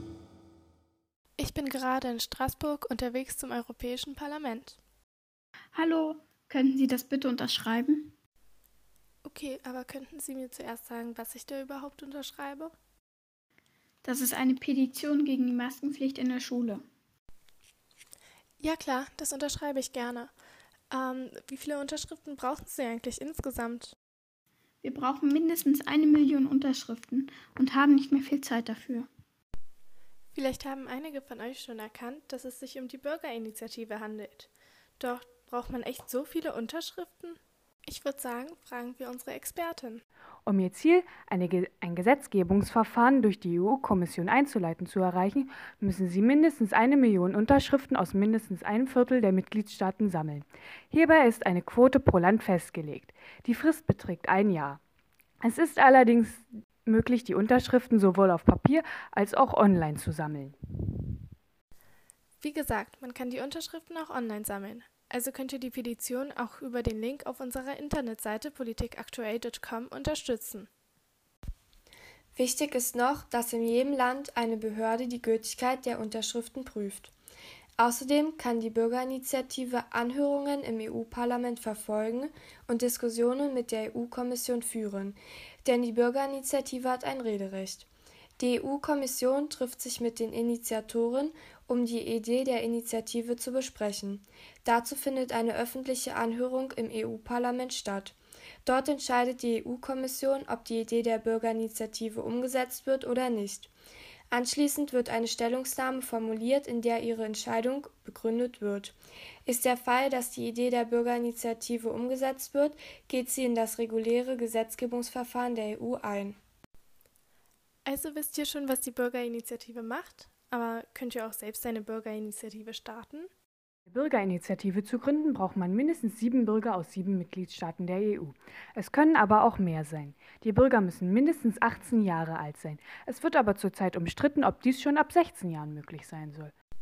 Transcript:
Ich bin gerade in Straßburg unterwegs zum Europäischen Parlament. Hallo, könnten Sie das bitte unterschreiben? Okay, aber könnten Sie mir zuerst sagen, was ich da überhaupt unterschreibe? Das ist eine Petition gegen die Maskenpflicht in der Schule. Ja klar, das unterschreibe ich gerne. Ähm, wie viele Unterschriften brauchen Sie eigentlich insgesamt? Wir brauchen mindestens eine Million Unterschriften und haben nicht mehr viel Zeit dafür. Vielleicht haben einige von euch schon erkannt, dass es sich um die Bürgerinitiative handelt. Doch braucht man echt so viele Unterschriften? Ich würde sagen, fragen wir unsere Expertin. Um ihr Ziel, eine, ein Gesetzgebungsverfahren durch die EU-Kommission einzuleiten, zu erreichen, müssen sie mindestens eine Million Unterschriften aus mindestens einem Viertel der Mitgliedstaaten sammeln. Hierbei ist eine Quote pro Land festgelegt. Die Frist beträgt ein Jahr. Es ist allerdings möglich, die Unterschriften sowohl auf Papier als auch online zu sammeln. Wie gesagt, man kann die Unterschriften auch online sammeln. Also könnt ihr die Petition auch über den Link auf unserer Internetseite politikaktuell.com unterstützen. Wichtig ist noch, dass in jedem Land eine Behörde die Gültigkeit der Unterschriften prüft. Außerdem kann die Bürgerinitiative Anhörungen im EU-Parlament verfolgen und Diskussionen mit der EU-Kommission führen, denn die Bürgerinitiative hat ein Rederecht. Die EU-Kommission trifft sich mit den Initiatoren, um die Idee der Initiative zu besprechen. Dazu findet eine öffentliche Anhörung im EU-Parlament statt. Dort entscheidet die EU-Kommission, ob die Idee der Bürgerinitiative umgesetzt wird oder nicht. Anschließend wird eine Stellungnahme formuliert, in der ihre Entscheidung begründet wird. Ist der Fall, dass die Idee der Bürgerinitiative umgesetzt wird, geht sie in das reguläre Gesetzgebungsverfahren der EU ein. Also wisst ihr schon, was die Bürgerinitiative macht? Aber könnt ihr auch selbst eine Bürgerinitiative starten? Eine Bürgerinitiative zu gründen, braucht man mindestens sieben Bürger aus sieben Mitgliedstaaten der EU. Es können aber auch mehr sein. Die Bürger müssen mindestens 18 Jahre alt sein. Es wird aber zurzeit umstritten, ob dies schon ab 16 Jahren möglich sein soll.